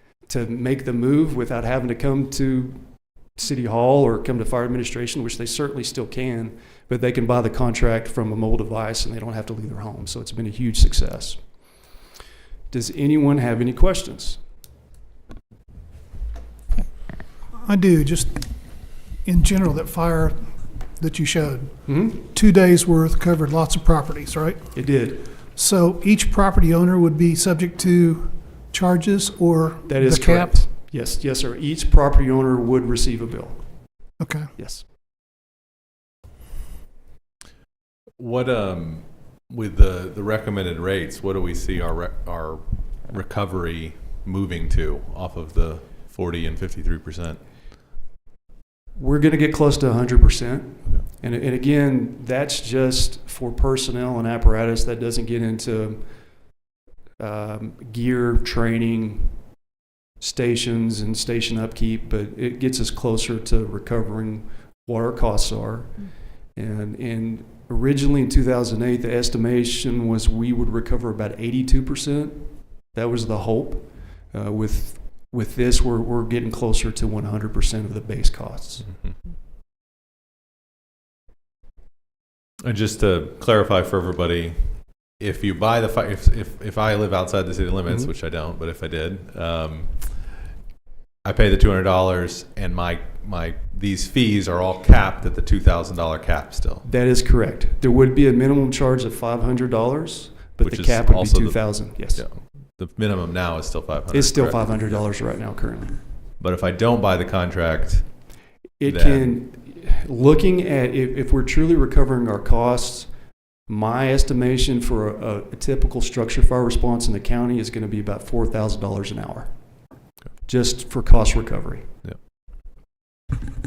to make the move without having to come to city hall or come to fire administration, which they certainly still can, but they can buy the contract from a mobile device and they don't have to leave their home. So it's been a huge success. Does anyone have any questions? I do, just in general, that fire that you showed, hmm two days' worth covered lots of properties, right? It did. So each property owner would be subject to charges or That is the cap? correct. Yes, yes, sir. Each property owner would receive a bill. Okay. Yes. What, um, with the, the recommended rates, what do we see our, re- our recovery moving to off of the 40 and 53%? We're going to get close to 100%. Okay. And, and again, that's just for personnel and apparatus. That doesn't get into um, gear, training, stations, and station upkeep, but it gets us closer to recovering what our costs are. And, and originally in 2008, the estimation was we would recover about 82%. That was the hope. Uh, with, with this, we're, we're getting closer to 100% of the base costs. Mhm. And just to clarify for everybody, if you buy the, fi- if, if, if I live outside the city limits, Mhm. which I don't, but if I did, um, I pay the $200 and my, my, these fees are all capped at the $2,000 cap still. That is correct. There would be a minimum charge of five hundred dollars, but Which the is cap would be also the- two thousand. Yes, Yeah. The minimum now is still 500. it's still correct? five hundred dollars right now currently. But if I don't buy the contract, It Then- can, looking at if, if we're truly recovering our costs, my estimation for a, a typical structure fire response in the county is going to be about four thousand dollars an hour, just for cost recovery.